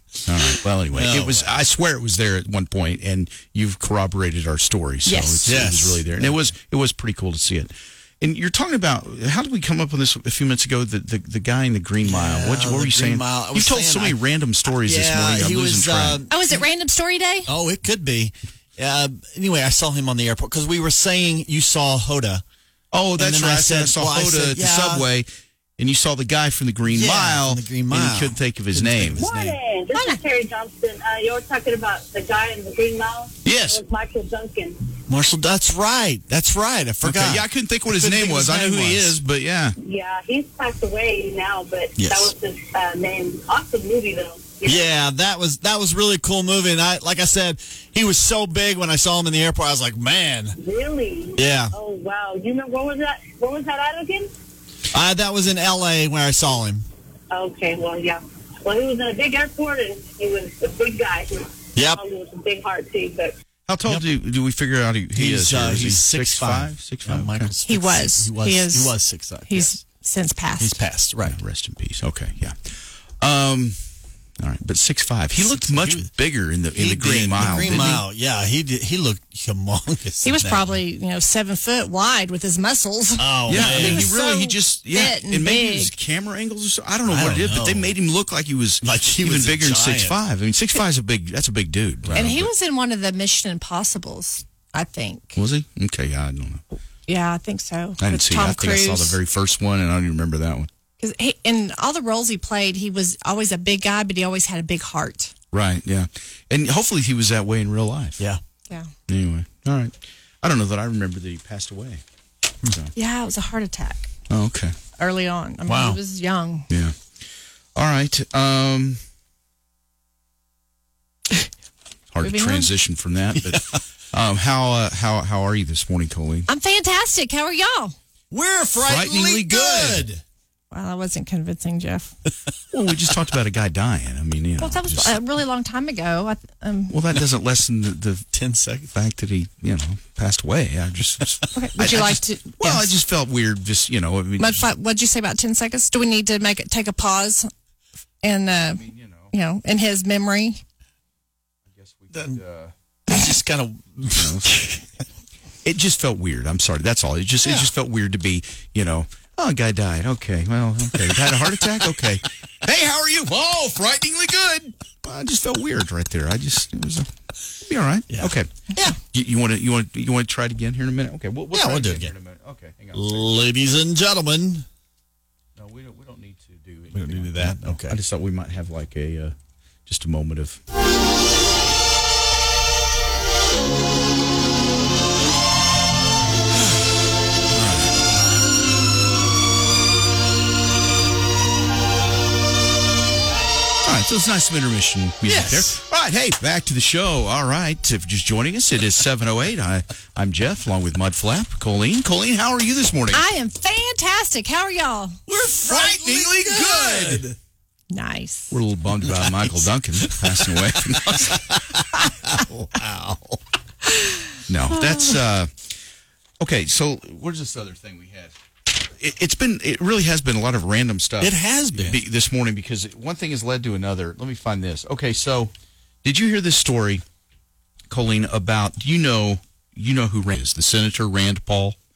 All right. Well, anyway, No it was. I swear it was there at one point, and you've corroborated our story. So Yes. it's, it Yes. was really there, and it was it was pretty cool to see it. And you're talking about how did we come up with this a few minutes ago? The the, the guy in the Green Mile. What, what were Yeah, the you Green saying? Mile. I You was told so saying many I- random stories this morning. I'm he losing was. track. Uh, Oh, is it random story day? oh, it could be. Uh, anyway, I saw him on the airport because we were saying you saw Hoda. oh, that's then right. I I said I said- saw well, I Hoda said, at the yeah. subway, and you saw the guy from the Green Yeah, Mile. from the Green And Mile. you couldn't think of his Couldn't think name. of his name. Morning. This Morning. is Terry Johnston. Uh, you were talking about the guy in the green mile. Yes. It was Michael Duncan. Marshall, that's right. That's right. I Okay. forgot. Yeah, I couldn't think what I his couldn't name think was. his I know name who he was. is, but yeah. Yeah, he's passed away now, but Yes. that was his uh, name. Awesome movie, though. You know? Yeah, that was that was really cool movie, and I like I said, he was so big when I saw him in the airport. I was like, man, Really? Yeah. Oh, wow. You know, what was that? What was that out again? uh, that was in L.A. where I saw him. Okay, well, yeah. Well, he was in a big airport, and he was a big guy. He was Yep. strong with a big heart, too, but How tall do do we figure out he, he is? He's, uh, here? Is he he's six five. Six Yeah, five. okay. Michael's He six- was. He was. He is. He was six five. He's since passed. he's passed. Right. Rest in peace. Okay, yeah. Um, all right, but six five. He looked much he was- bigger in the in He the Green did. Mile. The Green didn't he? Mile. Yeah, he did, he looked humongous. he in was that. probably you know seven foot wide with his muscles. Oh Yeah, man. I mean, was he really so he just yeah, fit and maybe big. his camera angles. Or so, I don't know I what don't it is, but they know. made him look like he was Like he even was a bigger than giant. six five. I mean, six five is a big. That's a big dude. Right? and he was in one of the Mission Impossibles, I think. was he okay? Yeah, I don't know. Yeah, I think so. I didn't With see. it. Tom I think I saw Cruise. the very first one, and I don't even remember that one. 'Cause he, in all the roles he played, he was always a big guy, but he always had a big heart. Right. Yeah, and hopefully he was that way in real life. Yeah. Yeah. Anyway, all right. I don't know that I remember that he passed away. Yeah, it was a heart attack Oh, okay. early on. I mean, Wow. he was young. Yeah. All right. Um, hard to Moving on. transition from that, but um, how uh, how how are you this morning, Colleen? I'm fantastic. How are y'all? We're Frighteningly frighteningly good. good. Well, I wasn't convincing, Jeff. Well, we just talked about a guy dying. I mean, you know, Well, that was just- a really long time ago. I, th- um, well, that doesn't lessen the, the Ten seconds. fact that he, you know, passed away. I just would you like to? Well, I yes. just felt weird. Just you know, I mean, Mudflap, what'd you say about 10 seconds? Do we need to make it take a pause and, uh, you, know, in his memory? It's just kind of. it just felt weird. I'm sorry. That's all. It just it just felt weird to be, you know, oh, a guy died. Okay. Well, okay. Had a heart attack. Okay. hey, how are you? Oh, frighteningly good. I just felt weird right there. I just it was a, it'll be all right. Yeah. Okay. Yeah. You- You want to you want you want to try it again here in a minute? Okay. We'll, we'll Yeah, try we'll do it here in a minute. Okay. Hang on. Ladies and gentlemen, No, we don't we don't need to do. we don't do that. Okay. I just thought we might have like a uh, just a moment of. All right, So it's nice some intermission music Yes. there. All right, hey, back to the show. All right, if you're just joining us, it is 7.08. I, I'm Jeff, along with Mudflap, Colleen. Colleen, how are you this morning? I am fantastic. How are y'all? We're frighteningly good. Nice. We're a little bummed about Michael Duncan passing away. wow. No, that's uh, okay. So where's this other thing we had? It, it's been. It really has been a lot of random stuff. It has been. be, this morning because one thing has led to another. Let me find this. Okay, so did you hear this story, Colleen? About do you know you know who Rand is the senator Rand Paul?